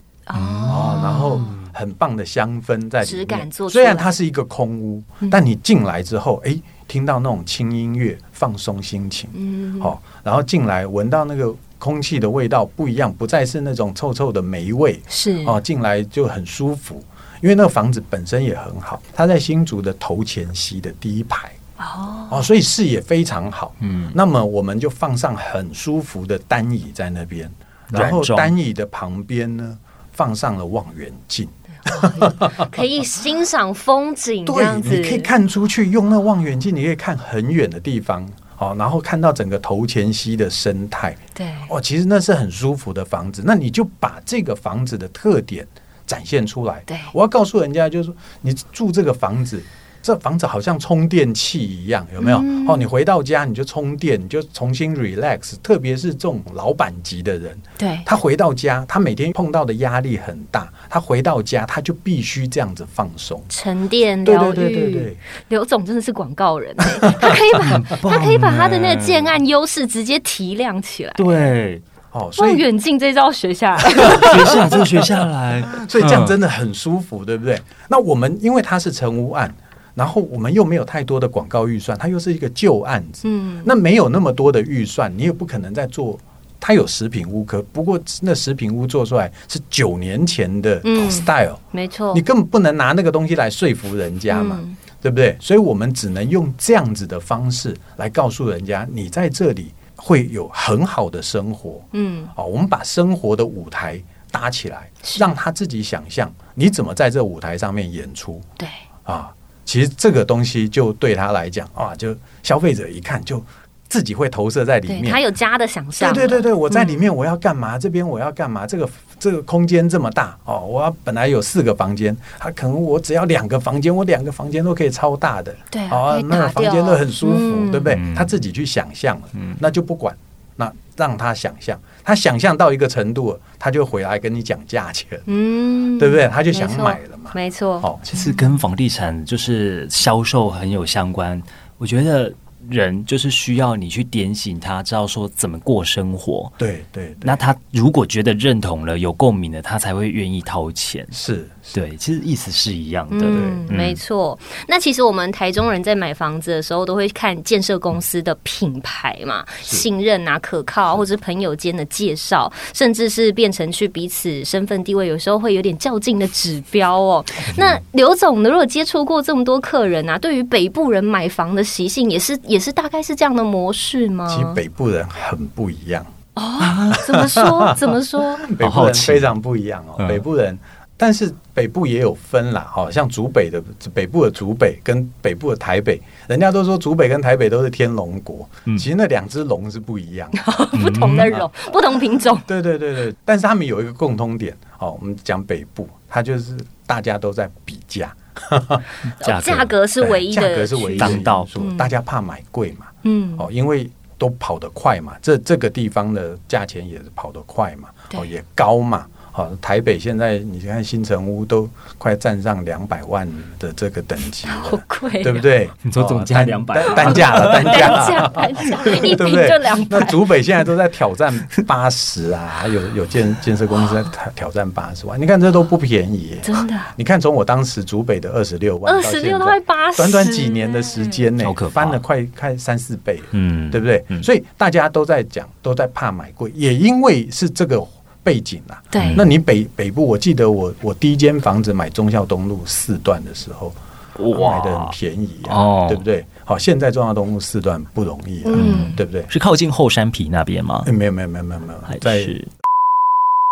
啊，哦，然后很棒的香氛在里面质感做出来嗯虽然它是一个空屋，但你进来之后，哎，听到那种轻音乐，放松心情。嗯，哦，然后进来闻到那个空气的味道不一样，不再是那种臭臭的霉味。是哦，进来就很舒服，因为那个房子本身也很好，它在新竹的头前溪的第一排。哦，哦，所以视野非常好。嗯，那么我们就放上很舒服的单椅在那边，然后软装单椅的旁边呢放上了望远镜，哦可以欣赏风景这对，样子，你可以看出去，用那望远镜你可以看很远的地方，哦，然后看到整个头前溪的生态，对，哦，其实那是很舒服的房子。那你就把这个房子的特点展现出来。对我要告诉人家，就是说你住这个房子，这房子好像充电器一样，有没有？嗯哦，你回到家你就充电，你就重新 relax。特别是这种老板级的人，对，他回到家，他每天碰到的压力很大，他回到家他就必须这样子放松。沉淀对疗对愈，对对对，刘总真的是广告 人欸、他可以把他可以把他的那个建案优势直接提亮起来。对，哦，所望以远镜这招学下 来，学下来真的学下来，所以这样嗯真的很舒服，对不对？那我们因为它是成屋案，然后我们又没有太多的广告预算，它又是一个旧案子，嗯，那没有那么多的预算，你也不可能再做。它有食品屋，可不过那食品屋做出来是九年前的嗯 style，、没错你，根本不能拿那个东西来说服人家嘛，嗯对不对？所以我们只能用这样子的方式来告诉人家，你在这里会有很好的生活。嗯，哦，我们把生活的舞台搭起来，让他自己想象你怎么在这舞台上面演出对，啊。其实这个东西就对他来讲啊，就消费者一看就自己会投射在里对面他。有家的想象对了，对对对，我在里嗯面我要干嘛？这边我要干嘛？这个这个空间这么大哦，我要本来有四个房间，他、可能我只要两个房间，我两个房间都可以超大的。对啊好可啊以，打那个房间掉都很舒服，嗯对不对嗯？他自己去想象了，那就不管，那让他想象，他想象到一个程度了，他就回来跟你讲价钱，嗯，对不对？他就想没错买了嘛。哦没错，好，其实跟房地产就是销售很有相关。我觉得人就是需要你去点醒他，知道说怎么过生活。对对对，那他如果觉得认同了、有共鸣了，他才会愿意掏钱。是对，其实意思是一样的。嗯，嗯没错。那其实我们台中人在买房子的时候，都会看建设公司的品牌嘛，信任啊、可靠啊，或者是朋友间的介绍，甚至是变成去彼此身份地位，有时候会有点较劲的指标 哦。那刘总呢，如果接触过这么多客人啊，对于北部人买房的习性，也是也是大概是这样的模式吗？其实北部人很不一样，哦怎么 说？怎么说？北部哦好人奇非常不一样哦。嗯北部人，但是北部也有分啦，好、像竹北的北部的竹北跟北部的台北，人家都说竹北跟台北都是天龙国，嗯其实那两只龙是不 一样的。不同的嗯种，不同品种。对对对对，但是他们有一个共通点，哦，我们讲北部，它就是大家都在比价，价格价格是对唯一价的格是唯一的当道因素嗯大家怕买贵嘛，嗯，哦，因为都跑得快嘛，这这个地方的价钱也是跑得快嘛，哦，对也高嘛。好、台北现在你看新城屋都快站上两百万的这个等 级好了，贵、啊，对不？对？ 你说总价哦单200单单价了，单单价了，价单价，一 瓶对不对就两？那百。竹北现在都在挑战八十啊，有有建建设公司在挑挑战八十万，你看这都不便宜耶。真的你看，从我当时竹北的二十六万， 26到快80短短几年的时间内好可，怕翻了快快三四倍，嗯对不对？嗯所以大家都在讲，都在怕买贵，也因为是这个背景啊。对那你北北部，我记得我我第一间房子买忠孝东路四段的时候，哇买的很便宜啊，哦对不对？好，现在忠孝东路四段不容易啊，嗯对不对？是靠近后山皮那边吗哎，？没有没有没有没有没有还，在是